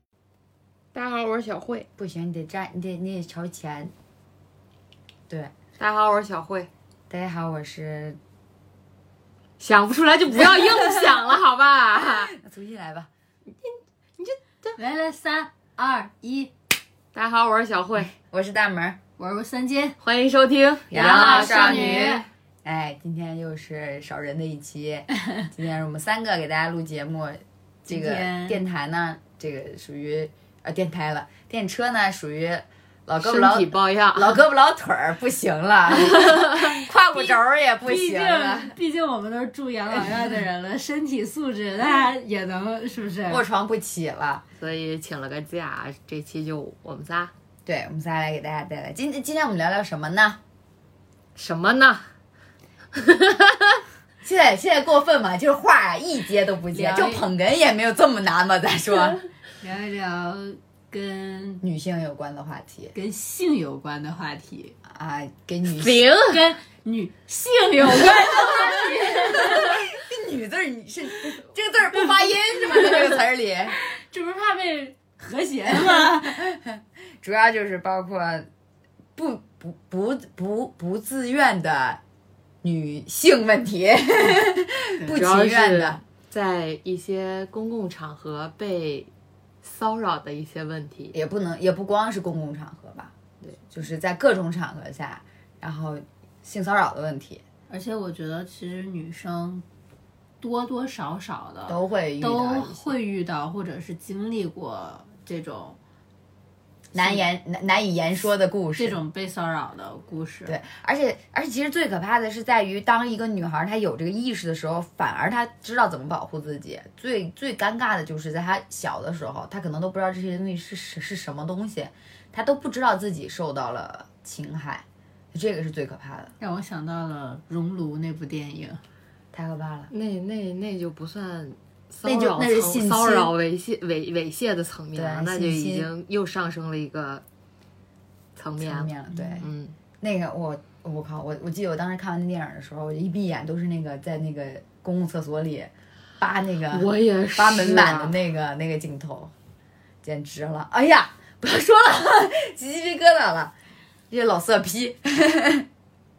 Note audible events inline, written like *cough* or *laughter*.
大家好，我是小慧。不行，你得站，你得你得朝前。对，大家好，我是小慧。大家好，我是想不出来就不要硬想了，好 *laughs* 吧？重新来吧。你这这……来来，三二一，大家好，我是小慧，我是大门，我是三金，欢迎收听《养老少女》。哎，今天又是少人的一期， *laughs* 今天是我们三个给大家录节目。这个电台呢，这个属于呃电台了，电车呢属于老胳膊身老体抱恙，老胳膊老腿儿不行了，胯骨轴儿也不毕行竟了，毕竟我们都是住养老院的人 *laughs* 了，身体素质大家也能是不是？卧床不起了。所以请了个假，这期就我们仨。对，我们仨来给大家带来今今天我们聊聊什么呢？什么呢？现在现在过分嘛，就是话啊一接都不接，聊一就捧哏也没有这么难吧？咱说 *laughs* 聊一聊跟女性有关的话题跟性有关的话题，啊，给女性行，跟女性有 *laughs* 关。 “女”字儿，你是这个字儿不发音是吧？在这个词儿里， *laughs* 这不是怕被和谐吗？主要就是包括不不不不不自愿的女性问题， *laughs* 不主要情愿是的。在一些公共场合被骚扰的一些问题。也不能也不光是公共场合吧，对，就是在各种场合下，然后性骚扰的问题而且我觉得，其实女生多多少少的都会遇都到一些会遇到，或者是经历过这种难言难难以言说的故事。这种被骚扰的故事。对，而且而且其实最可怕的是在于，当一个女孩她有这个意识的时候，反而她知道怎么保护自己。最最尴尬的就是在她小的时候，她可能都不知道这些东西是是是什么东西，她都不知道自己受到了侵害，这个是最可怕的，让我想到了《熔炉》那部电影，太可怕了。那那那就不算骚那就扰那是层性侵骚扰猥亵猥猥亵的层面了，啊对那就性已侵经又上升了一个层面层了。面了，对，嗯，那个我我靠，我我记得我当时看完那电影的时候，我一闭眼都是那个在那个公共厕所里扒那个我也是、啊、扒门板的那个那个镜头，简直了！哎呀，不要说了， *laughs* 起鸡皮疙瘩了，这老色批。 *laughs*